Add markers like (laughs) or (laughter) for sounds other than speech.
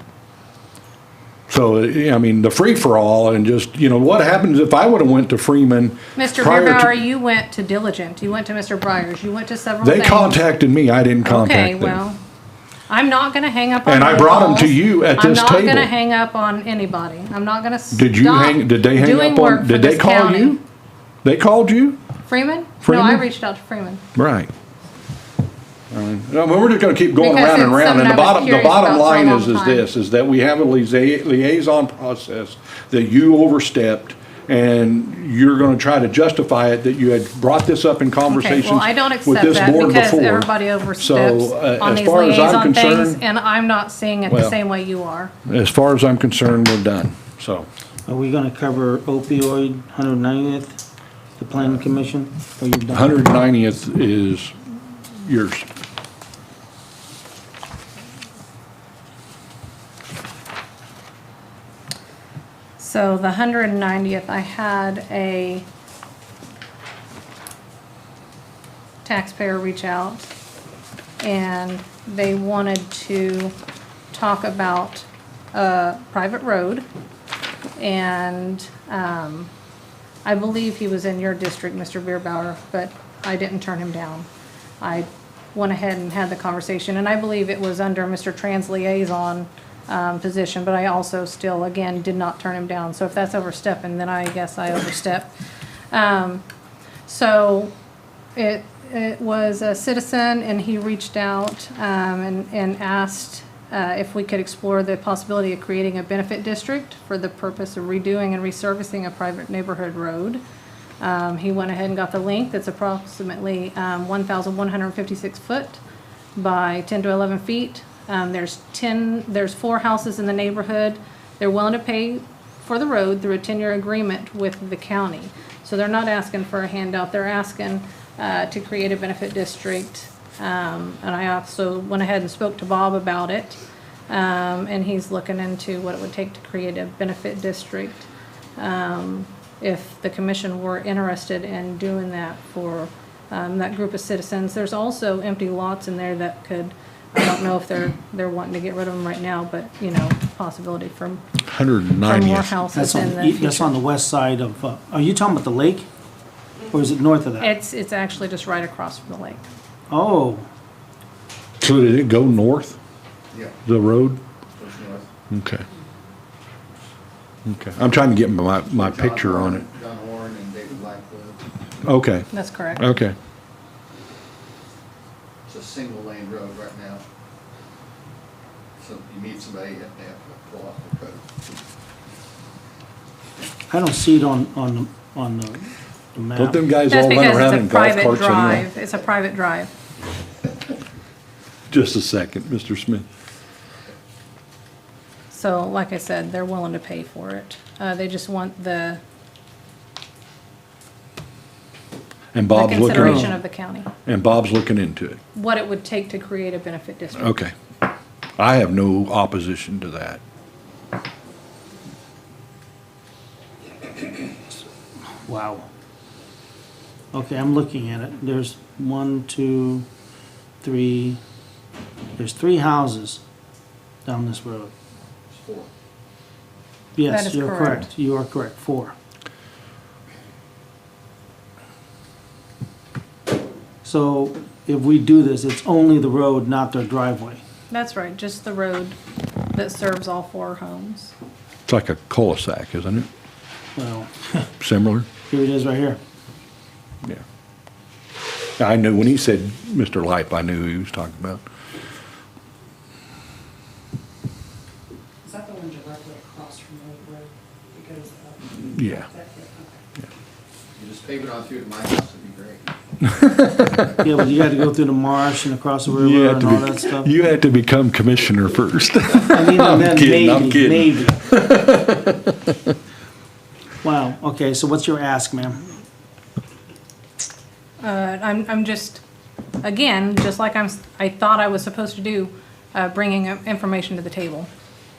So, I mean, the free-for-all and just, you know, what happens if I would've went to Freeman? Mr. prior to- Beerbauer, you went to Diligent, you went to Mr. Breyers, you went to several They things. contacted me, I didn't Okay, contact them. well, I'm not gonna hang up on. And I brought 'em to walls. you at this I'm not gonna table. hang up on anybody. I'm not gonna stop Did you hang, did they hang doing up work on, for did they this call county. you? They called you? Freeman? No, I Freeman? reached out to Freeman. Right. I mean, we're just gonna keep going Because around and it's around, and the something I was bottom, the curious about bottom for a line is, long is time. this, is that we have a lia- liaison process that you overstepped, and you're gonna try to justify it, that you had brought this up in Okay, conversations well, I don't with accept this that board because before. everybody So, uh, oversteps on as these far as I'm liaison things, concerned- and I'm not seeing it the Well- same way you are. As far as I'm concerned, we're done, so. Are we gonna cover opioid, 190th, the planning commission? Or you done? 190th is yours. So the hundred and ninetieth, I had a taxpayer reach out and they wanted to talk about a private road. And, um, I believe he was in your district, Mr. Beerbauer, but I didn't turn him down. I went ahead and had the conversation, and I believe it was under Mr. Trans liaison um, position, but I also still, again, did not turn him down. So if that's overstepping, then I guess I overstep. Um, So it, it was a citizen, and he reached out um, and, and asked uh, if we could explore the possibility of creating a benefit district for the purpose of redoing and resurfacing a private neighborhood road. Um, He went ahead and got the length, it's approximately um, 1,156 foot by 10 to 11 feet. Um, There's 10, there's four houses in the neighborhood. They're willing to pay for the road through a 10-year agreement with the county. So they're not asking for a handout, they're asking uh, to create a benefit district. Um, And I also went ahead and spoke to Bob about it, Um, and he's looking into what it would take to create a benefit district if the commission were interested in doing that for um, that group of citizens. There's also empty lots in there that could, I don't know if they're, they're wanting to get rid of them right now, but, you know, possibility for, for more 190th. houses That's in on, E, the that's on future. the west side of, uh, are you talking about the lake? Or is it north of that? It's, it's actually just right across from the lake. Oh, So did it go north, Yeah, the road? push north. Okay. Okay, I'm trying to get my, my picture on it. John Horn and David Blackwood. Okay, That's correct. okay. It's a single lane road right now. So if you meet somebody, you have to have to pull off the road. I don't see it on, on, the- on the the Don't map. them guys That's all run because around it's in a golf private carts anyway? drive, it's a private drive. Just a second, Mr. Smith. So like I said, they're willing to pay for it. Uh, They just want the And the Bob's looking, consideration in- of the county, and Bob's looking into it. what it would take to create a benefit district. Okay. I have no opposition to that. Wow. Okay, I'm looking at it. There's one, two, three, there's three houses down this road. It's four. Yes, is you're correct. correct. You are correct, four. So if we do this, it's only the road, not their driveway. That's right, just the road that serves all four homes. It's like a cul-de-sac, isn't it? Well, Similar? here it is right here. Yeah. I knew, when he said Mr. Lipe, I knew who he was talking about. Is that the one directly across from Lake Road? It goes up. Yeah. That- okay. You just pave it on through to my house, it'd be great. Yeah, but you got to go through the marsh and across the river and all that (laughs) stuff. you had to become commissioner first. (laughs) I mean, and then kidding, I'm maybe, maybe. (laughs) Wow, okay, so what's your ask, ma'am? Uh, I'm, I'm just, again, just like I'm, s- I thought I was supposed to do, uh, bringing uh, information to the table.